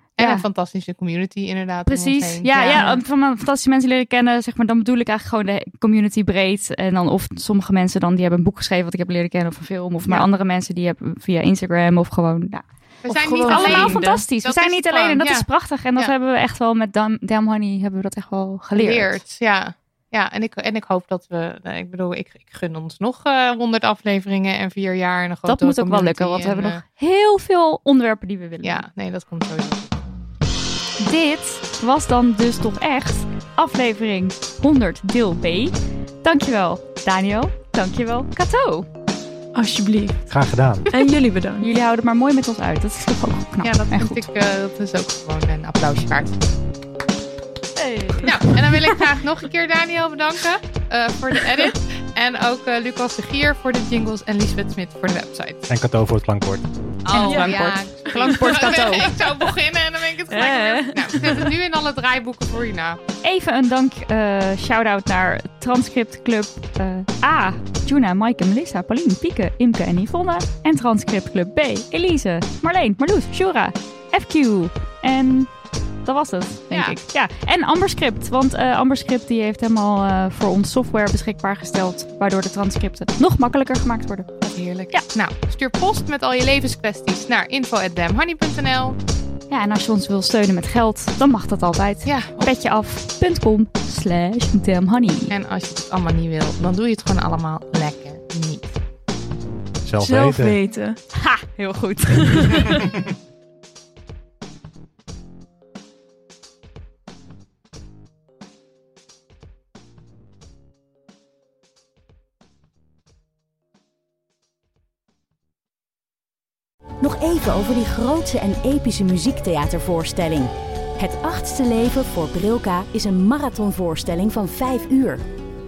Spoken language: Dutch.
En Ja. een fantastische community inderdaad. om ons Precies, heen. ja, ja. van mijn fantastische mensen leren kennen, zeg maar, dan bedoel ik eigenlijk gewoon de community breed. En dan of sommige mensen dan, die hebben een boek geschreven wat ik heb leren kennen of een film. Of maar Ja. andere mensen die hebben via Instagram of gewoon, nou, ja, We Of zijn niet gewoon alleen. allemaal Alleen, fantastisch. dat we zijn is niet het alleen en dat gewoon, is ja. prachtig. En dat Ja. hebben we echt wel met Dam, Dam Honey hebben we dat echt wel geleerd. geleerd. Ja, ja en, ik, en ik hoop dat we. nou, ik bedoel, ik, ik gun ons nog eh, honderd afleveringen en vier jaar. En een Dat grote moet ook wel community lukken, want we en, hebben nog eh, heel veel onderwerpen die we willen. Ja, nee, dat komt sowieso. doen. Dit was dan dus toch echt aflevering 100 deel B. Dankjewel Daniel, dankjewel Kato. Alsjeblieft. Graag gedaan. En jullie bedankt. Jullie houden het maar mooi met ons uit. Dat is toch ook knap Ja, dat en vind goed. ik. eh, dat is ook gewoon een applausje waard. Hey. Nou, en dan wil ik graag nog een keer Daniel bedanken eh, voor de edit. En ook eh, Lucas de Gier voor de jingles en Liesbeth Smit voor de website. En Kato voor het klankwoord. En het Ja, klankbord. Klankbord cadeau. Ik zou beginnen en dan ben ik het gelijk Eh. weer- Nou, ik zet het nu in alle draaiboeken voor je na. Even een dank eh shout-out naar Transcript Club eh, A. Juna, Maaike, Melissa, Pauline, Pieke, Imke en Yvonne. En Transcript Club B. Elise, Marleen, Marloes, Shura, FQ. En dat was het, denk Ja. ik. Ja. En Amberscript, want eh, Amberscript die heeft helemaal eh, voor ons software beschikbaar gesteld. Waardoor de transcripten nog makkelijker gemaakt worden. Heerlijk. Ja. Nou, stuur post met al je levenskwesties naar info.damhoney.nl. Ja, en als je ons wil steunen met geld, dan mag dat altijd. Ja, Petjeaf.com slash damnhoney. en als je het allemaal niet wil, dan doe je het gewoon allemaal lekker niet. Zelf, Zelf weten. weten. Ha, heel goed. Nog even over die grootse en epische muziektheatervoorstelling. Het achtste leven voor Brilka is een marathonvoorstelling van 5 uur.